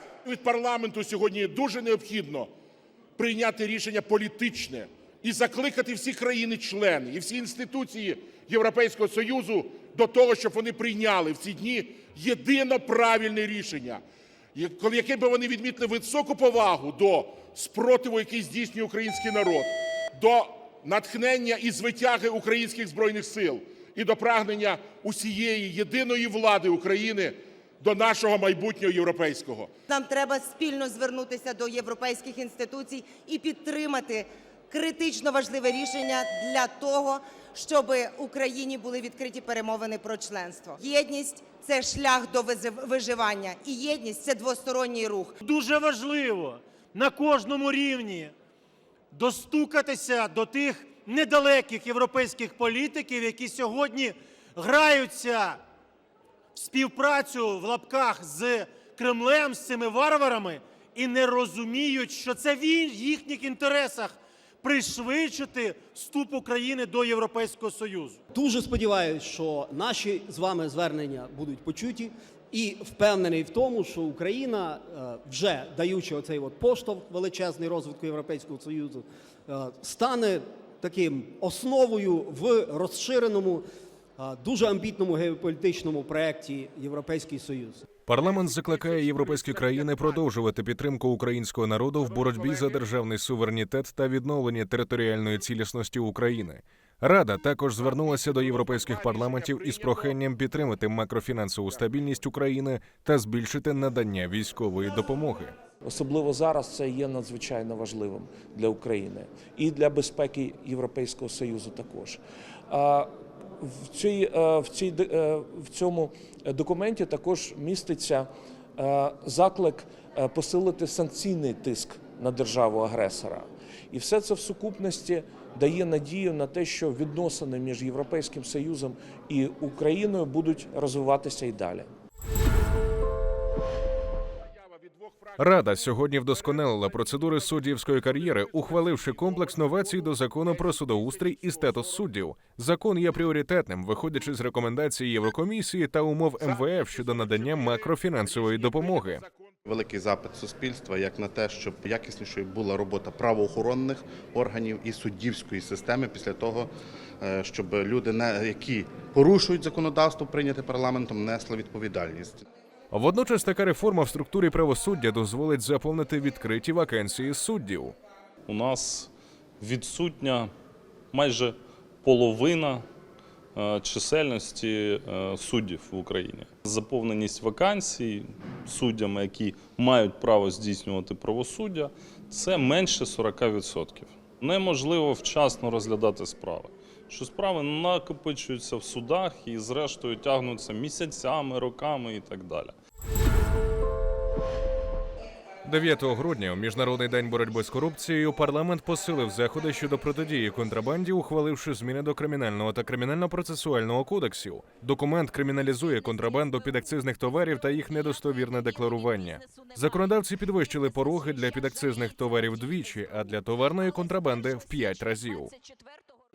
Від парламенту сьогодні дуже необхідно прийняти рішення політичне і закликати всі країни-члени і всі інституції Європейського Союзу до того, щоб вони прийняли в ці дні єдино правильне рішення, яке би вони відмітили високу повагу до спротиву, який здійснює український народ, до натхнення і звитяги українських збройних сил і до прагнення усієї єдиної влади України до нашого майбутнього європейського. Нам треба спільно звернутися до європейських інституцій і підтримати критично важливе рішення для того, щоб Україні були відкриті перемовини про членство. Єдність це шлях до виживання, і єдність це двосторонній рух. Дуже важливо на кожному рівні достукатися до тих недалеких європейських політиків, які сьогодні граються в співпрацю в лапках з Кремлем, з цими варварами, і не розуміють, що це в їхніх інтересах пришвидшити вступ України до Європейського Союзу. Дуже сподіваюся, що наші з вами звернення будуть почуті, і впевнений в тому, що Україна, е, вже даючи оцей от поштовх величезний розвитку Європейського Союзу, е, стане таким основою в розширеному, е, дуже амбітному геополітичному проєкті Європейський Союз. Парламент закликає європейські країни продовжувати підтримку українського народу в боротьбі за державний суверенітет та відновлення територіальної цілісності України. Рада також звернулася до європейських парламентів із проханням підтримати макрофінансову стабільність України та збільшити надання військової допомоги. Особливо зараз це є надзвичайно важливим для України і для безпеки Європейського Союзу також. В, цій, е, в, цій, е, в цьому документі також міститься е, заклик посилити санкційний тиск на державу-агресора. І все це в сукупності дає надію на те, що відносини між Європейським Союзом і Україною будуть розвиватися і далі. Рада сьогодні вдосконалила процедури суддівської кар'єри, ухваливши комплекс новацій до закону про судоустрій і статус суддів. Закон є пріоритетним, виходячи з рекомендацій Єврокомісії та умов МВФ щодо надання макрофінансової допомоги. Великий запит суспільства як на те, щоб якіснішою була робота правоохоронних органів і суддівської системи після того, е, щоб люди, які порушують законодавство, прийняте парламентом, несли відповідальність. Водночас така реформа в структурі правосуддя дозволить заповнити відкриті вакансії суддів. у нас відсутня майже половина е, чисельності е, суддів в Україні. Заповненість вакансій суддями, які мають право здійснювати правосуддя, це менше 40%. Неможливо вчасно розглядати справи. Що справи накопичуються в судах і, зрештою, тягнуться місяцями, роками і так далі. 9 грудня, у міжнародний день боротьби з корупцією, парламент посилив заходи щодо протидії контрабанді, ухваливши зміни до кримінального та кримінально-процесуального кодексів. Документ криміналізує контрабанду підакцизних товарів та їх недостовірне декларування. Законодавці підвищили пороги для підакцизних товарів вдвічі, а для товарної контрабанди в 5 разів.